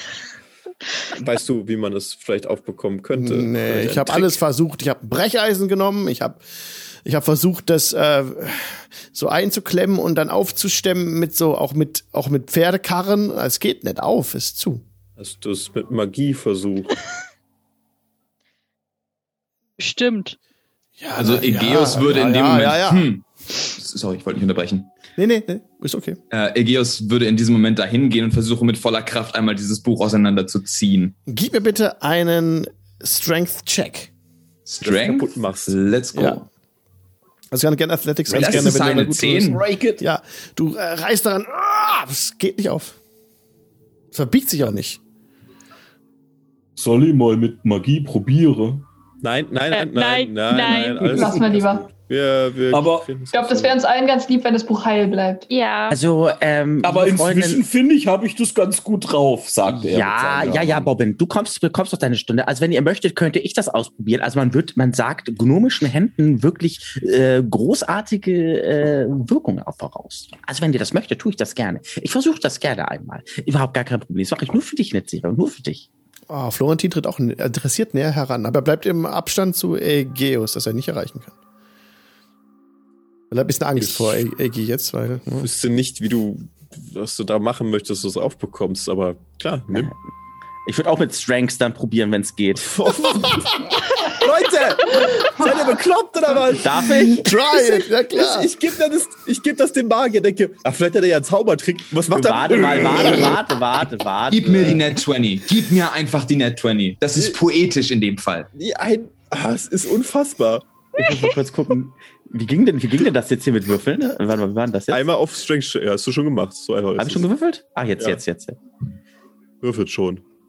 Weißt du, wie man es vielleicht aufbekommen könnte? Nee, Vielleicht ich habe alles versucht. Ich habe ein Brecheisen genommen. Ich habe ich hab versucht, das äh, so einzuklemmen und dann aufzustemmen mit so auch mit auch mit Pferdekarren. Es geht nicht auf, ist zu. Hast du es mit Magie versucht? Stimmt. Ja, also Egeus ja, würde ja, in dem ja, Moment. Ja, ja. Hm, sorry, ich wollte nicht unterbrechen. Nee, nee, nee, ist okay. Äh, Egeus würde in diesem Moment dahin gehen und versuchen mit voller Kraft einmal dieses Buch auseinanderzuziehen. Gib mir bitte einen Strength Check. Strength. kaputt machst. Let's go. Ja. Also ganz gerne Athletics, ganz gerne, wenn du eine gut 10. Break it. Ja, du äh, reißt daran, ah, es geht nicht auf. Es verbiegt sich auch nicht. Soll ich mal mit Magie probieren? Nein, nein, Äh, nein, nein, nein, nein, nein. alles Lass mal lieber. Wir, wir Aber- Ich glaube, das wäre uns allen ganz lieb, wenn das Buch heil bleibt. Ja. Also, ähm, Aber inzwischen finde ich, habe ich das ganz gut drauf, sagt er. Ja, ja, ja. Bobbin, du kommst, bekommst doch deine Stunde. Also wenn ihr möchtet, könnte ich das ausprobieren. Also man wird, man sagt gnomischen Händen wirklich äh, großartige äh, Wirkungen auch voraus. Also wenn ihr das möchtet, tue ich das gerne. Ich versuche das gerne einmal. Überhaupt gar kein Problem. Das mache ich nur für dich, Netzserie, und nur für dich. Oh, Florentin tritt auch interessiert näher heran, aber er bleibt im Abstand zu Aegeus, das er nicht erreichen kann. Er hat ein bisschen Angst Ich- vor Aegeus jetzt, weil. Ich Ne? wüsste nicht, wie du, was du da machen möchtest, dass du es aufbekommst, aber klar, nimm. Ich würde auch mit Strengths dann probieren, wenn es geht. Leute! Seid ihr bekloppt oder was? Darf ich? Try it, ja klar. Ich, ich gebe das, ich geb das dem Magier, denke, ach, vielleicht hat er ja einen Zaubertrick. Was macht er? Warte mal, warte, warte, warte, warte. Gib mir die Net 20. Gib mir einfach die Net 20. Das ist poetisch in dem Fall. Ein, ah, es ist unfassbar. Ich muss mal kurz gucken. Wie ging denn, wie ging denn das jetzt hier mit Würfeln? Warte mal, wie war denn das jetzt? Einmal auf Strength, ja, hast du schon gemacht. So einfach Hab ich schon gewürfelt? Ah, jetzt, Ja. jetzt, jetzt. Würfelt schon.